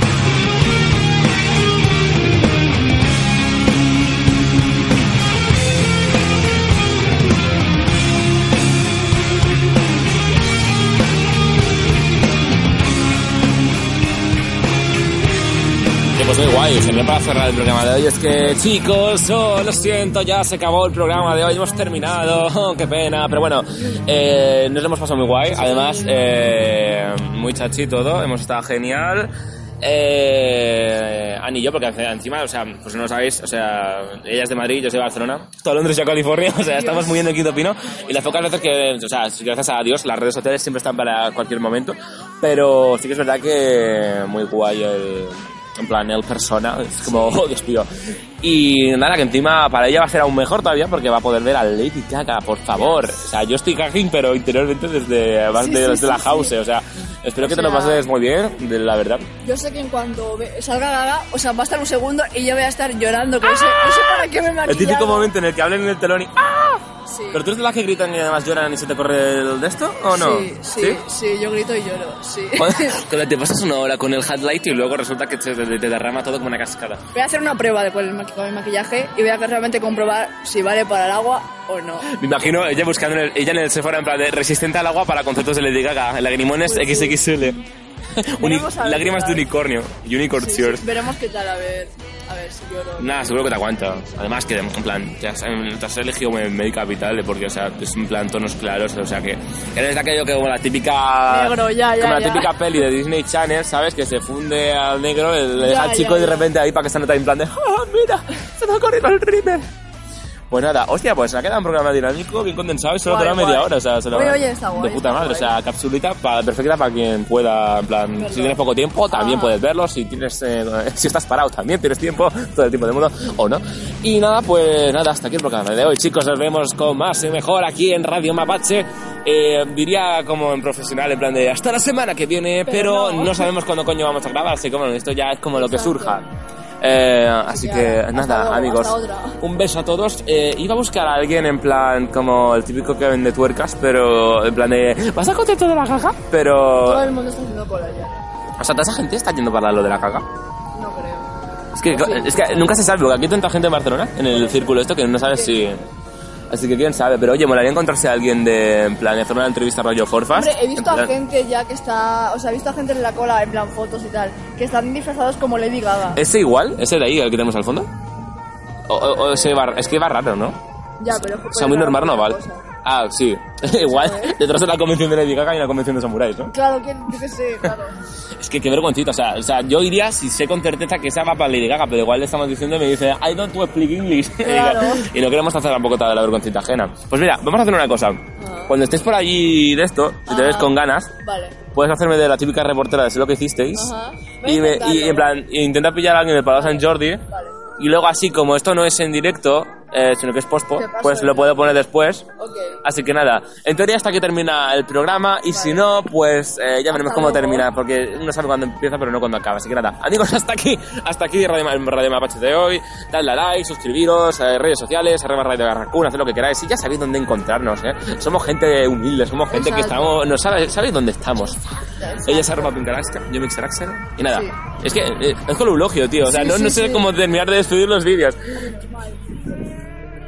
Genial para cerrar el programa de hoy. Es que, chicos, oh, lo siento, ya se acabó el programa de hoy, hemos terminado, oh, qué pena. Pero bueno, eh, nos lo hemos pasado muy guay. Además, eh, muy chachi todo, hemos estado genial. Eh, Ani y yo, porque encima, o sea, pues no lo sabéis, o sea, ella es de Madrid, yo soy de Barcelona, todo Londres y yo California, o sea, estamos muy en el quinto pino. Y las pocas veces que, o sea, gracias a Dios, las redes sociales siempre están para cualquier momento. Pero sí que es verdad que muy guay el, en plan, el persona, es como, oh. Y nada, que encima para ella va a ser aún mejor todavía porque va a poder ver a Lady Gaga, por favor. O sea, yo estoy gagging, pero interiormente desde, Sí, desde, sí, desde la sí, house, sí. o sea, espero que O te lo sea- pases muy bien, de la verdad. Yo sé que en cuanto salga Gaga, o sea, va a estar un segundo y yo voy a estar llorando. Que no, sé, no sé para qué me El típico momento en el que hablan en el telón y ¡ah! Sí. ¿Pero tú eres de las que gritan y además lloran y se te corre el de esto? ¿O no? Sí, sí, sí, yo grito y lloro, sí. Cuando te pasas una hora con el headlight y luego resulta que te, te- te derrama todo como una cascada. Voy a hacer una prueba de con el, maqui- con el maquillaje y voy a realmente comprobar si vale para el agua o no. Me imagino ella buscando en el, ella en el Sephora en plan de resistente al agua para conceptos de Lady Gaga, lagrimones Pues sí. Uni- lágrimas de unicornio. Unicorn Sí, sí, tears. veremos qué tal, a ver, a ver si lloro. Nada, seguro que te aguanta. Además que, en plan, te has, te has elegido Médica Capital, porque, o sea, es en plan tonos claros, o sea que eres aquello que como la típica... Negro, ya, ya, Como la ya. típica peli de Disney Channel, ¿sabes? Que se funde al negro, le, deja Ya, al ya, chico y de ya. repente ahí para que se nota en plan de ¡Ah, mira! ¡Se me ha corrido el rímel! Pues nada, hostia, pues se ha quedado un programa dinámico, bien condensado y solo Guay, media guay. hora, o sea, se lo Oye, oye, está guay, de puta está madre, o sea, capsulita pa- perfecta para quien pueda, en plan, Verlo. si tienes poco tiempo, también Ah. puedes verlo, si tienes, eh, si estás parado también tienes tiempo, todo el tiempo del mundo, o no. Y nada, pues nada, hasta aquí el programa de hoy, chicos, nos vemos con más y mejor aquí en Radio Mapache, Eh, diría como en profesional, en plan de hasta la semana que viene, pero, Pero no. no. sabemos cuándo coño vamos a grabar, así que bueno, esto ya es como lo que surja. Eh, así que nada, luego, amigos, un beso a todos. Eh, iba a buscar a alguien en plan como el típico que vende tuercas, pero en plan de ¿vas a contento de la? Todo Pero, el mundo está haciendo cola ya. o sea, toda esa gente está yendo para lo de la caga. No creo. Es que, Sí. es que nunca se sabe, porque aquí hay tanta gente en Barcelona, en el círculo esto, que no sabes si... Así que quién sabe, pero oye, molaría encontrarse a alguien de, en plan, de hacer una entrevista rollo Forfast. Hombre, he visto a plan- gente ya que está. O sea, he visto a gente en la cola, en plan fotos y tal, que están disfrazados como Lady Gaga. ¿Ese igual? ¿Ese de ahí, el que tenemos al fondo? O, o- o ese va- es que va raro, ¿no? Ya, pero. O sea, muy normal no vale. Ah, sí. igual, detrás de la convención de Lady Gaga hay una convención de samuráis, ¿no? Claro, que, yo qué sé, claro. Es que qué vergüencita, o sea, o sea, yo iría si sé con certeza que esa va para Lady Gaga, pero igual le estamos diciendo y me dice, I don't speak English. Claro. y no queremos hacer tampoco toda la vergüencita ajena. Pues mira, vamos a hacer una cosa. Cuando estés por allí de esto, si te ves Ajá. con ganas, Vale. puedes hacerme de la típica reportera de sé lo que hicisteis. Ajá. Y, me- y en plan, intentar pillar a alguien del Palau San Jordi. Vale. Y luego así, como esto no es en directo, eh, sino que es pospo, pues el- lo puedo poner después. Ok. Así que nada, en teoría hasta aquí termina el programa y si no, pues eh, ya veremos Hasta cómo luego. termina, porque uno sabe cuándo empieza pero no cuándo acaba. Así que nada, amigos, hasta aquí, hasta aquí Radio, Radio Mapache de hoy. Dadle a like, suscribiros, eh, redes sociales, arroba Radio Garracún, haced lo que queráis y ya sabéis dónde encontrarnos, ¿eh? Somos gente humilde, somos gente que Exacto. estamos, no sabe- sabéis dónde estamos. Ella es arroba Pincaraxca, yo Mixaraxer y nada. Sí. Es que eh, es con eulogio, tío, o sea, Sí, no, sí, no sé cómo terminar de despedir los vídeos.